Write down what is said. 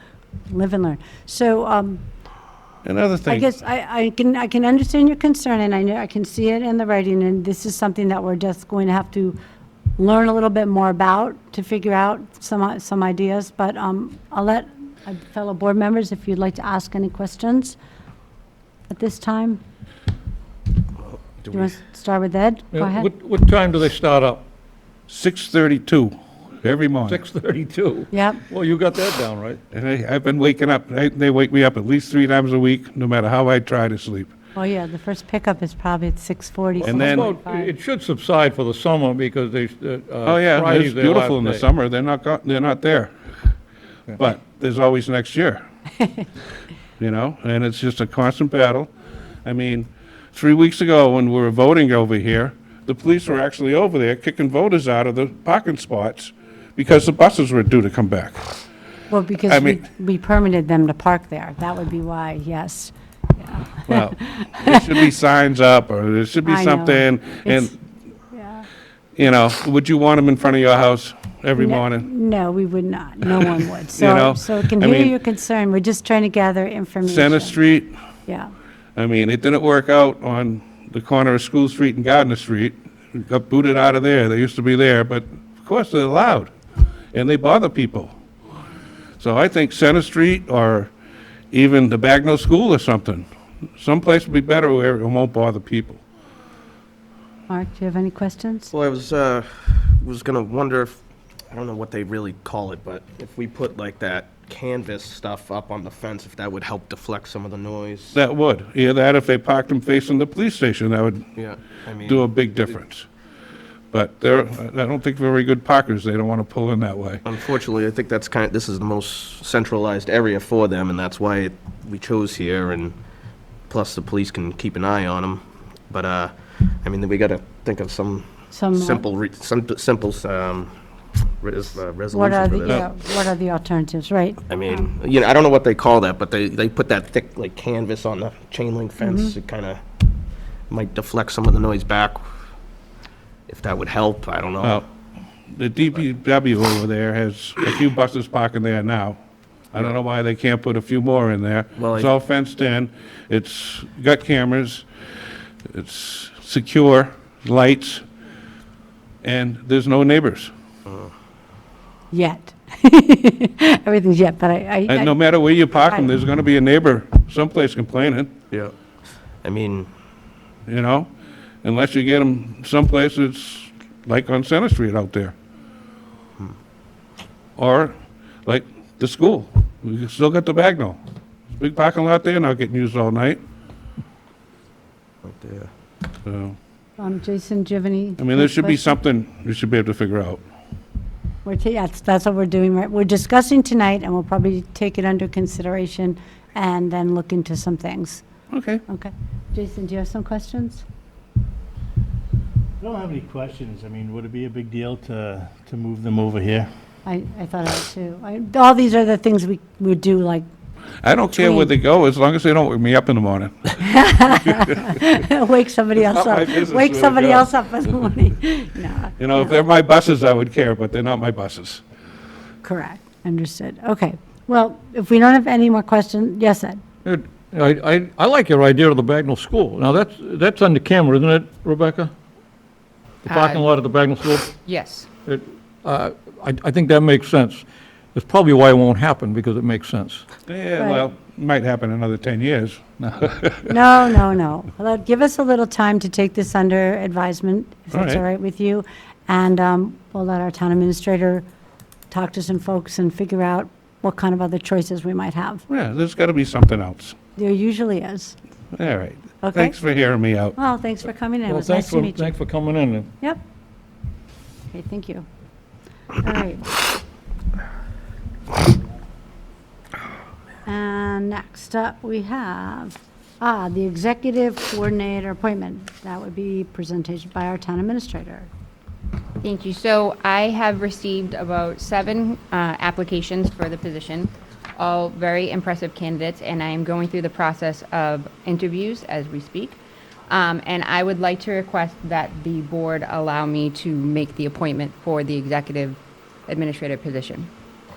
live and learn. So um, Another I thing, guess I, I can, I can understand your concern, and I know, I can see it in the writing, and this is something that we're just going to have to learn a little bit more about to figure out some, i- some ideas, but um, I'll let uh, fellow board members, if you'd like to ask any questions at this time. Do you want to start with Ed? Go Yeah, ahead. Uh, What, what time do they start up? 6:32 every morning. 6:32? Yep, Well, you got that down, right? And I- I've been waking up, they- they wake me up at least three times a week, no matter how I try to sleep. oh yeah, the first pickup is probably at 6:40. And then- Well, it should subside for the summer because they, uh, Oh, yeah, Friday's it's their last beautiful in the day. summer, they're not, go- they're not there. But there's always next year, you know, and it's just a constant battle. I mean, three weeks ago, when we were voting over here, the police were actually over there kicking voters out of the parking spots because the buses were due to come back. Well, I because we mean- we permitted them to park there. That would be why, yes. Well, there should be signs up, or there should be I know. something, It's- and, you know, would you want them in front of your house every No- morning? No, we would not. No one would. So, know, so I can I hear mean- your concern. We're just trying to gather information. Center Street, Yeah, I mean, it didn't work out on the corner of School Street and Gardner Street. We Got booted out of there. They used to be there, but of course they're loud, and they bother people. So I think Center Street or even the Bagnell School or something, someplace would be better where it won't bother people. Mark, do you have any questions? Well, I was, uh, was gonna wonder if, I don't know what they really call it, but if we put like that canvas stuff up on the fence, if that would help deflect some of the noise. That would. Either that, if they parked them facing the police station, that would Yeah, I mean. do a big difference. But they're, I don't think very good parkers. They don't want to pull in that way. Unfortunately, I think that's kind of, this is the most centralized area for them, and that's why it- we chose here, and plus the police can keep an eye on them. But, uh, I mean, we gotta think of some Some, uh, simple, re- some simple, um, res- uh, What are resolution for the, this. yeah, what are the alternatives, right? I mean, you know, I don't know what they call that, but they, they put that thick, like, canvas on the chain link fence. It kind of might deflect some of the noise back, if that would help, I don't know. Well, the DPW over there has a few buses parking there now. I don't know why they can't put a few more in there. Well, It's I- all fenced in, it's got cameras, it's secure, lights, and there's no neighbors. Yet. Everything's yet, but I, And no I, matter where you park them, I- there's gonna be a neighbor someplace complaining, Yeah. I mean, you know? Unless you get them someplace that's like on Center Street out there. Hmm. Or like the school. We still got the Bagnell. Big parking lot there, not getting used all night. right there. So, um, Jason, do you have any? I mean, there should be questions? something we should be able to figure out. We're, ta- yeah, that's- that's what we're doing, right? We're discussing tonight, and we'll probably take it under consideration and then look into some things. Okay. Okay. Jason, do you have some questions? I don't have any questions. I mean, would it be a big deal to, to move them over here? I, I thought I too. I- All these are the things we, we do, like, I don't care where they go, as long as they don't wake me up in the morning. wake somebody else not my up. business where Wake they somebody go. else up in the morning. No, You know, if they're my buses, I would care, but they're not my buses. correct, understood. Okay. Well, if we don't have any more questions, yes, Ed? It- I, I, I like your idea of the Bagnell School. Now, that's, that's under camera, isn't it, Rebecca? The parking Uh, lot at the Bagnell School? Yes. It, uh, I, I think that makes sense. That's probably why it won't happen, because it makes sense. Yeah, Right. well, might happen in another 10 years. No, no, no. Well, Give us a little time to take this under advisement, if All that's right. all right with you. And um, we'll let our town administrator talk to some folks and figure out what kind of other choices we might have. Yeah, there's got to be something else. There usually is. All right. Okay. Thanks for hearing me out. Well, thanks for coming in. It Well, was thanks nice for to meet you. Thanks for coming in. and- Yep. Okay, thank you. All right. And next up, we have, ah, the executive coordinator appointment. That would be presentation by our town administrator. Thank you. So I have received about seven uh, applications for the position, all very impressive candidates, and I am going through the process of interviews as we speak. Um, And I would like to request that the board allow me to make the appointment for the executive administrative position.